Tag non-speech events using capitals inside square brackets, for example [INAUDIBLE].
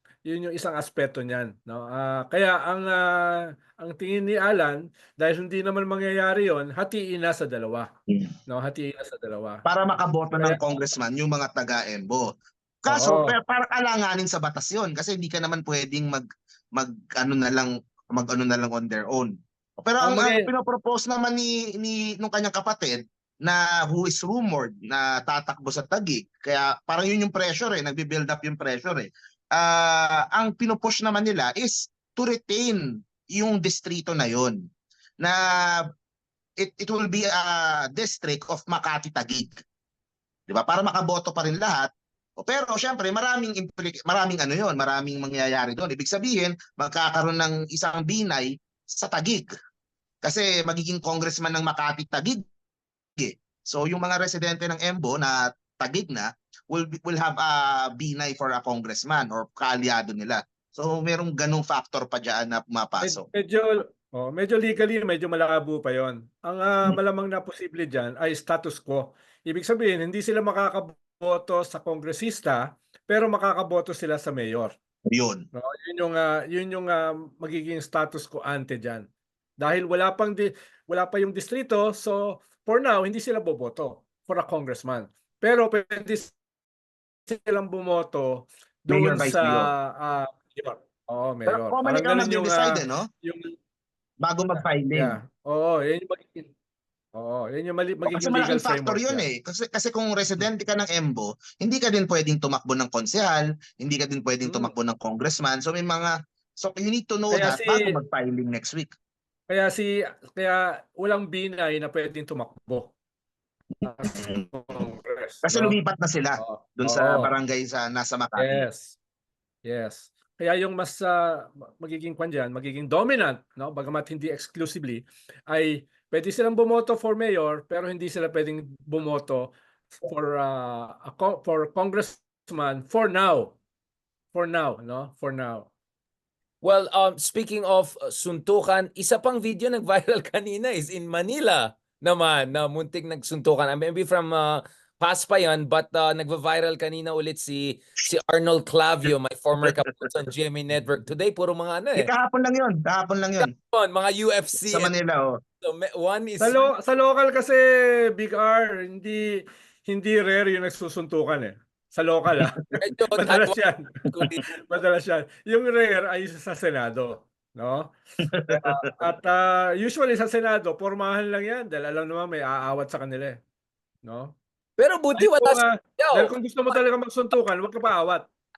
yun yung isang aspeto niyan no Ah, kaya ang ah, ang tingin ni Alan dahil hindi naman mangyayari yon hatiin na sa dalawa no hatiin na sa dalawa Para makaboto ng Kaya- congressman yung mga taga-EMBO. Kaso, Oo. pero parang alanganin sa batas yon kasi hindi ka naman pwedeng mag, mag ano na lang, mag ano na lang on their own. Pero ang, mali- ang pinopropose naman ni, ni nung kanyang kapatid na who is rumored na tatakbo sa Taguig. Kaya parang yun yung pressure eh, nagbi-build up yung pressure eh. Ah, ang pinopush naman nila is to retain yung distrito na yon na it, it will be a district of Makati Taguig. 'Di ba? Para makaboto pa rin lahat. Pero syempre maraming maraming ano 'yon, maraming mangyayari doon. Ibig sabihin, magkakaroon ng isang binay sa Taguig. Kasi magiging congressman ng Makati Taguig. eh. So yung mga residente ng Embo na Taguig na will be- will have a binay for a congressman or kaalyado nila. So merong ganung factor pa diyan na pumapasok. Med- Medyo oh, medyo legally medyo malabo pa 'yon. Ang ah, malamang na posible diyan ay status quo. Ibig sabihin hindi sila makakaboto sa kongresista pero makakaboto sila sa mayor. 'Yun. No, yun yung ah, yun yung ah, magiging status quo ante diyan. Dahil wala pang di, wala pa yung distrito, so for now hindi sila boboto for a congressman. Pero pwede silang bumoto Mayor, doon vice sa mayor. ah, mayor. Oo, mayor. Pero Parang ka ganun yung, mag-decide ah, eh, no? yung Bago mag-filing. Yeah. Oo, yan yung magiging Oo, yan yung mali, O, magiging Kasi legal malaking factor framework yun yan. eh. Kasi, kasi kung residente ka ng EMBO, hindi ka din pwedeng tumakbo ng konsehal, hindi ka din pwedeng Mm. tumakbo ng congressman. So may mga, so you need to know Kaya that si- bago mag-filing next week. Kaya si kaya walang binay na pwedeng tumakbo. Congress, Kasi no? lumipat na sila Oo. doon sa Oo. barangay sa nasa Makati. Yes. Yes. Kaya yung mas ah, magiging kwan dyan, magiging dominant, no? Bagamat hindi exclusively, ay pwede silang bumoto for mayor pero hindi sila pwedeng bumoto for ah, a co- for congressman for now. For now, no? For now. Well, um, speaking of uh, suntukan, isa pang video [LAUGHS] nag-viral kanina is in Manila naman na muntik nagsuntukan. Uh, Maybe from uh, past pa yan, but uh, nagva-viral kanina ulit si si Arnold Clavio, my former kapatid on GMA Network. Today, puro mga ano Eh, eh. kahapon lang yun. Kahapon lang yun. Yun, Mga UFC. Sa Manila, oh. So, me- one is... Sa, lo- sa local kasi Big R, hindi hindi rare yung nagsusuntukan eh. Sa local ah. [LAUGHS] Medyo [LAUGHS] Madalas yan. [LAUGHS] Madalas yan. Yung rare ay sa Senado. No? Kaya- at ah, usually sa Senado, pormahan lang yan dahil alam naman may aawat sa kanila eh. No? Pero buti wala kung, si Pacquiao. dahil kung gusto mo talaga magsuntukan, huwag ka paawat.